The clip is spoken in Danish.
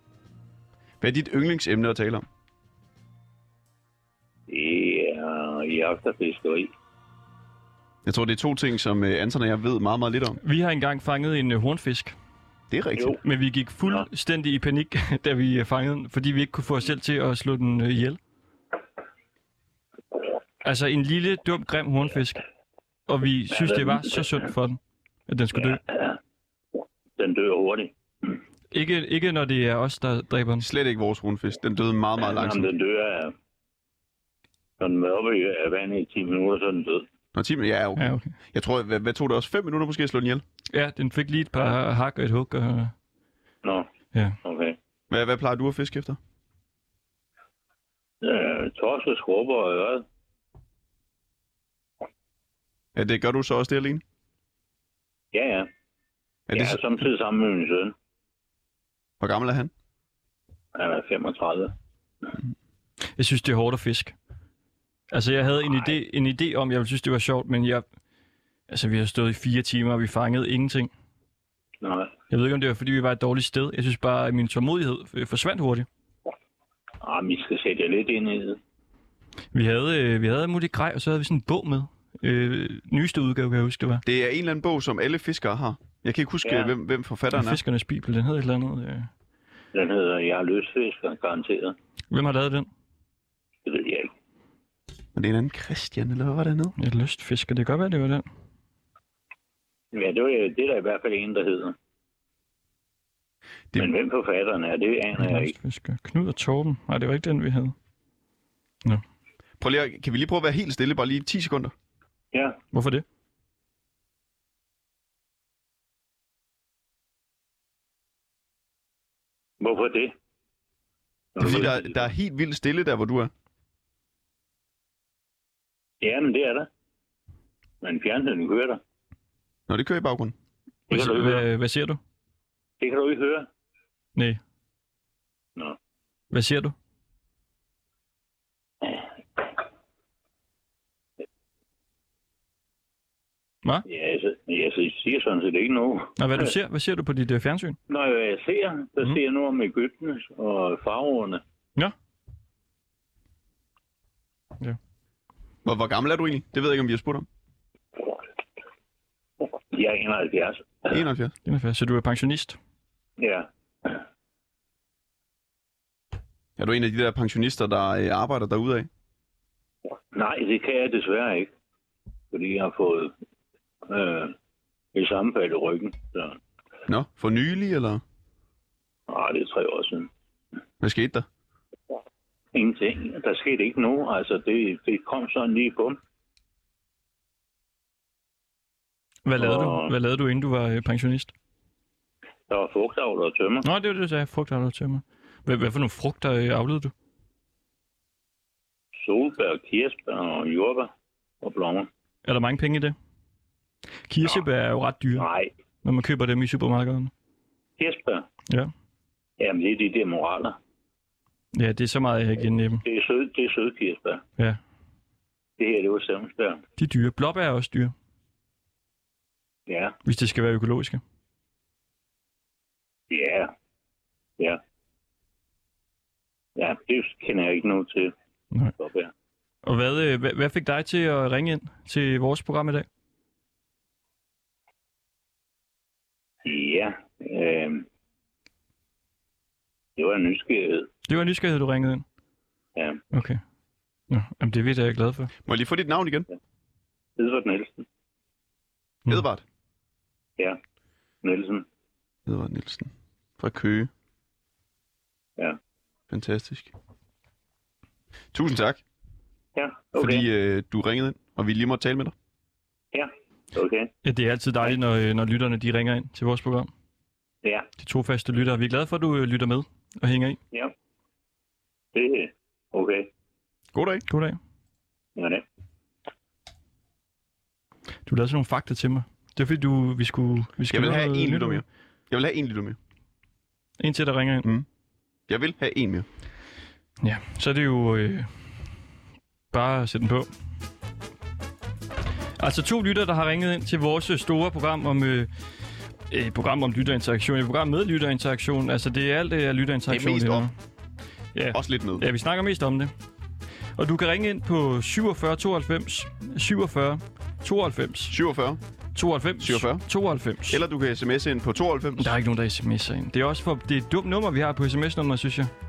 Hvad er dit yndlingsemne at tale om? Det er jagterfiskeri. Jeg tror, det er to ting, som øh, Anton og jeg ved meget, meget lidt om. Vi har engang fanget en øh, hornfisk, Det er rigtigt. Jo. men vi gik fuldstændig i panik, da vi øh, fangede den, fordi vi ikke kunne få os selv til at slå den øh, ihjel. Altså en lille, dum, grim hornfisk. Og vi synes, det var så synd for den, at den skulle dø. Den dør hurtigt. Ikke, ikke når det er os, der dræber den. Slet ikke vores hornfisk. Den døde meget, meget langsomt. Jamen, den dør af... Når den var oppe i af vandet i 10 minutter, så er den død. Nå, 10 minutter. Ja, okay. Ja, okay. Jeg tror, hvad, hvad tog det også? 5 minutter måske at slå den ihjel? ja, den fik lige et par hak og et hug. Og... Nå, Ja. okay. Hvad, hvad plejer du at fiske efter? Øh, torsk og skrubber og øret. Ja, det gør du så også det alene? Ja, ja. Er Jeg det, er så- samtidig sammen med min søn. hvor gammel er han? Han er 35. Jeg synes, det er hårdt at fiske. Altså, jeg havde en idé, en idé om, jeg ville synes, det var sjovt, men jeg... Altså, vi har stået i fire timer, og vi fangede ingenting. Nej, Jeg ved ikke, om det var, fordi vi var et dårligt sted. Jeg synes bare, at min tålmodighed øh, forsvandt hurtigt. Arh, ah, vi skal sætte jer lidt ind i det. Vi havde, øh, vi havde mulig grej, og så havde vi sådan en bog med. Øh, nyeste udgave, kan jeg huske, det var. Det er en eller anden bog, som alle fiskere har. Jeg kan ikke huske, ja. Ja. hvem, hvem forfatteren er. Fiskernes Bibel, den hed et eller andet. Øh. Den hedder Jeg er løsfisker, garanteret. Hvem har lavet den? Det ved jeg ikke. Men det er en anden Christian, eller hvad var det nede? Et lystfisker, det kan godt være, det var den. Ja, det, var, øh, det er der i hvert fald en, der hedder. Det- Det... Men hvem forfatteren er, det aner jeg ikke. Lystfisker. Knud og Torben. Nej, det var ikke den, vi havde. Prøv lige, at- kan vi lige prøve at være helt stille, bare lige 10 sekunder? Ja, Hvorfor det? hvorfor det? Det er fordi, der, der er helt vildt stille der, hvor du er. Ja, men det er der. Men fjernsynet kører der. Nå, det kører i baggrunden. Det kan du ikke høre. Hvad, hvad ser du? Det kan du ikke høre. Nej. Nå. Hvad ser du? Ja, jeg, jeg, jeg siger sådan set ikke noget. Nå, hvad du ser? Hvad ser du på dit øh, fjernsyn? Når jeg ser, der Mhm. ser jeg noget om Ægypten og farverne. Hvor, hvor gammel er du egentlig? Det ved jeg ikke, om vi har spurgt om. Jeg er 71. 71. Det er fair. Så du er pensionist? Ja, Er du en af de der pensionister, der øh, arbejder derude af? Nej, det kan jeg desværre ikke. Fordi jeg har fået øh, et sammenfald i ryggen. Så, Nå, for nylig, eller? ah, det er tre år siden. Hvad skete der? Ingenting. Der skete ikke noget. Altså, det, det kom sådan lige på. Hvad lavede du? Åh. Hvad lavede du, inden du var øh, pensionist? Der var fugtavler og tømmer. Nå, det var det, du sagde. Frugter afleder til mig. Hvad, hvad for nogle frugter øh, afledte du? Solbær, kirsebær og jordbær og blommer. Er der mange penge i det? Kirsebær er jo ret dyre, Nej, når man køber dem i supermarkederne. kirsebær. Ja. Jamen, det er de der moraler. Ja, det er så meget, jeg har ikke indnemme. Det er sød, det er sød kirsebær. Ja, Det her, det var stemmelsbær. de er dyre. Blåbær er også dyre, Ja, hvis det skal være økologiske. ja, ja. Ja, det kender jeg ikke noget til. Nej. Blåbær. Og hvad, øh, hvad, hvad fik dig til at ringe ind til vores program i dag? Ja, øh, det var en nysgerrighed. Det var en nysgerrighed, du ringede ind. Ja. Okay. Nå, jamen det ved jeg, jeg er glad for. Må jeg lige få dit navn igen? Edvard Nielsen. Mm. Mm. Edvard. Ja, Nielsen. Edvard Nielsen. Fra Køge. Ja. Fantastisk. Tusind tak, Ja, okay. okay. fordi øh, du ringede ind, og vi lige måtte tale med dig. Ja, okay. Ja, det er altid dejligt, når, øh, når lytterne de ringer ind til vores program. Ja, De trofaste lyttere. Vi er glade for, at du øh, lytter med og hænger i. ja. Det er okay. God dag. God dag. Ja, det. Du lavede sådan nogle fakta til mig. Det er fordi, du, vi skulle... Vi Jeg skulle vil lave have noget en nyt. lytter mere. Jeg vil have en lytter mere. En til, der ringer ind. Jeg vil have en mere. Ja, så er det jo øh, bare at sætte den på. Altså to lytter, der har ringet ind til vores øh, store program om... Øh, øh, program om lytterinteraktion. Et program med lytterinteraktion. Altså, det er alt det er lytterinteraktion. Det er mest her. Ja. Også lidt med. Ja, vi snakker mest om det. Og du kan ringe ind på 47 92 47 92 47. 92 47. 92. Eller du kan sms'e ind på 92. Der er ikke nogen, der sms'er ind. Det er også for, det er et dumt nummer, vi har på sms-nummeret, synes jeg.